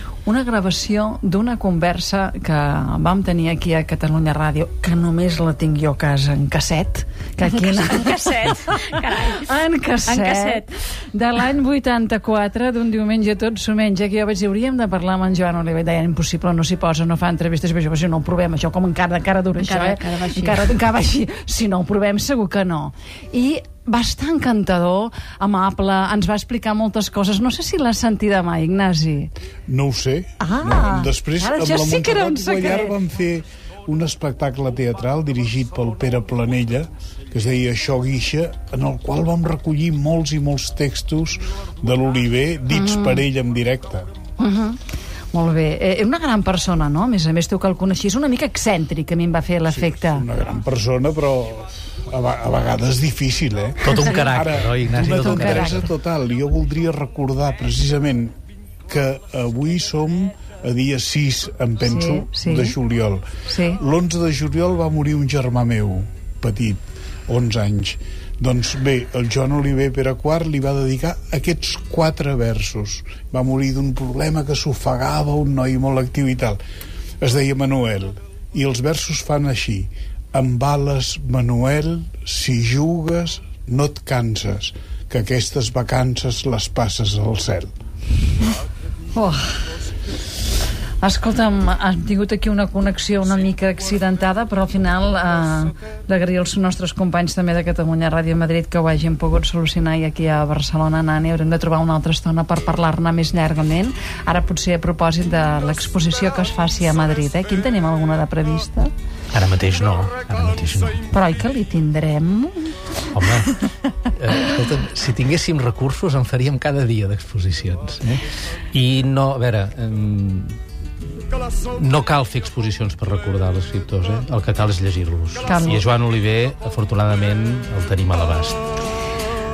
Una gravació d'una conversa que vam tenir aquí a Catalunya Ràdio, que només la tinc jo a casa en casset, que aquí en, En casset, carai. en casset, En casset. de l'any 84, d'un diumenge tot s'ho menja, que jo vaig dir, hauríem de parlar amb en Joan Oliver, deien, impossible, no s'hi posa, no fa entrevistes, però jo, si no ho provem, això com encara, encara dura Encara- això, eh? encara va així. Encara, encara va així. Si no ho provem, segur que no. I va estar encantador, amable, ens va explicar moltes coses. No sé si l'has sentida mai, Ignasi. No ho sé. Ah, no. Després, ara amb ja la sí que era un secret. vam fer un espectacle teatral dirigit pel Pere Planella que es deia Això guixa, en el qual vam recollir molts i molts textos de l'Oliver dits Mm. per ell en directe. Molt bé. Eh, una gran persona, no? A més a més, tu que el coneixies, una mica excèntric, a mi em va fer l'efecte. Sí, una gran persona, però a, a vegades difícil, eh? Tot un caràcter, Ara, oi, Ignasi? una Tot un caràcter. tendresa total. Jo voldria recordar precisament que avui som a dia 6, em penso, Sí, sí. de juliol. Sí. L'11 de juliol va morir un germà meu, petit, 11 anys. Doncs bé, el Joan Oliver Pere IV li va dedicar aquests quatre versos. Va morir d'un problema que s'ofegava, un noi molt actiu i tal. Es deia Manuel. I els versos fan així. Amb bales, Manuel, si jugues, no et canses, que aquestes vacances les passes al cel. Oh. Escolta'm, hem tingut aquí una connexió una mica accidentada, però al final eh, d'agrair als nostres companys també de Catalunya Ràdio Madrid que ho hagin pogut solucionar i aquí a Barcelona, Nani, haurem de trobar una altra estona per parlar-ne més llargament. Ara potser a propòsit de l'exposició que es faci a Madrid, eh? Quin tenim alguna de prevista? Ara mateix no, ara mateix no. Però oi que li tindrem? Home, eh, escolta'm, si tinguéssim recursos en faríem cada dia d'exposicions. Eh? I no, a veure, eh, no cal fer exposicions per recordar els escriptors, eh? el que cal és llegir-los. I a Joan Oliver, afortunadament, el tenim a l'abast.